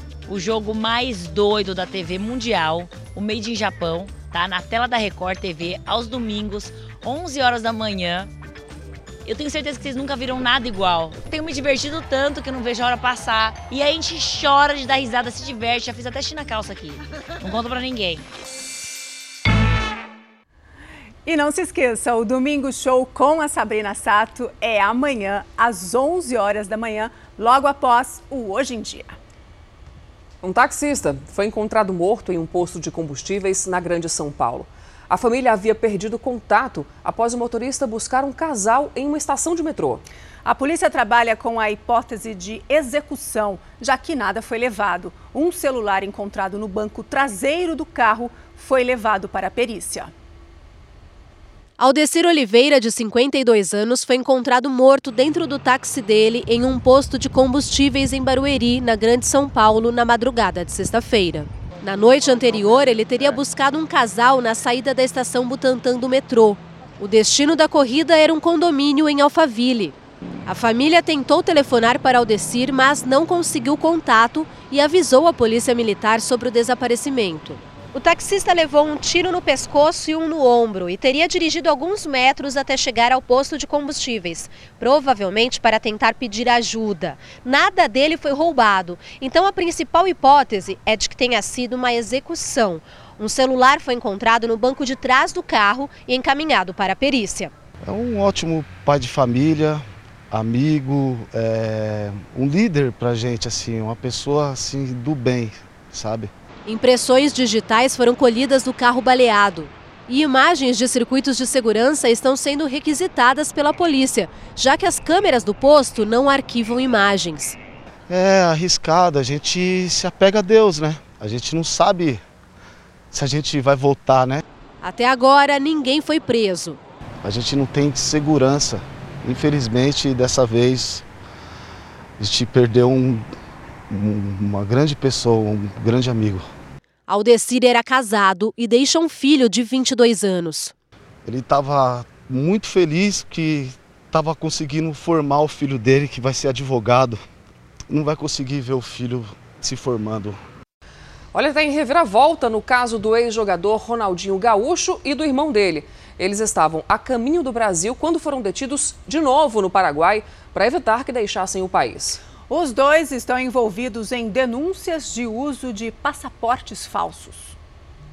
o jogo mais doido da TV mundial, o Made in Japão, tá? Na tela da Record TV, aos domingos, 11 horas da manhã. Eu tenho certeza que vocês nunca viram nada igual. Tenho me divertido tanto que eu não vejo a hora passar. E a gente chora de dar risada, se diverte. Já fiz até China calça aqui. Não conta pra ninguém. E não se esqueça, o Domingo Show com a Sabrina Sato é amanhã, às 11 horas da manhã, logo após o Hoje em Dia. Um taxista foi encontrado morto em um posto de combustíveis na Grande São Paulo. A família havia perdido contato após o motorista buscar um casal em uma estação de metrô. A polícia trabalha com a hipótese de execução, já que nada foi levado. Um celular encontrado no banco traseiro do carro foi levado para a perícia. Aldecir Oliveira, de 52 anos, foi encontrado morto dentro do táxi dele em um posto de combustíveis em Barueri, na Grande São Paulo, na madrugada de sexta-feira. Na noite anterior, ele teria buscado um casal na saída da estação Butantã do metrô. O destino da corrida era um condomínio em Alphaville. A família tentou telefonar para Aldecir, mas não conseguiu contato e avisou a polícia militar sobre o desaparecimento. O taxista levou um tiro no pescoço e um no ombro e teria dirigido alguns metros até chegar ao posto de combustíveis, provavelmente para tentar pedir ajuda. Nada dele foi roubado, então a principal hipótese é de que tenha sido uma execução. Um celular foi encontrado no banco de trás do carro e encaminhado para a perícia. É um ótimo pai de família, amigo, é, um líder para gente, assim, uma pessoa assim do bem, sabe? Impressões digitais foram colhidas do carro baleado. E imagens de circuitos de segurança estão sendo requisitadas pela polícia, já que as câmeras do posto não arquivam imagens. É arriscado, a gente se apega a Deus, né? A gente não sabe se a gente vai voltar, né? Até agora, ninguém foi preso. A gente não tem segurança. Infelizmente, dessa vez, a gente perdeu um, uma grande pessoa, um grande amigo. Aldecir era casado e deixa um filho de 22 anos. Ele estava muito feliz que estava conseguindo formar o filho dele, que vai ser advogado. Não vai conseguir ver o filho se formando. Olha, tem reviravolta no caso do ex-jogador Ronaldinho Gaúcho e do irmão dele. Eles estavam a caminho do Brasil quando foram detidos de novo no Paraguai para evitar que deixassem o país. Os dois estão envolvidos em denúncias de uso de passaportes falsos.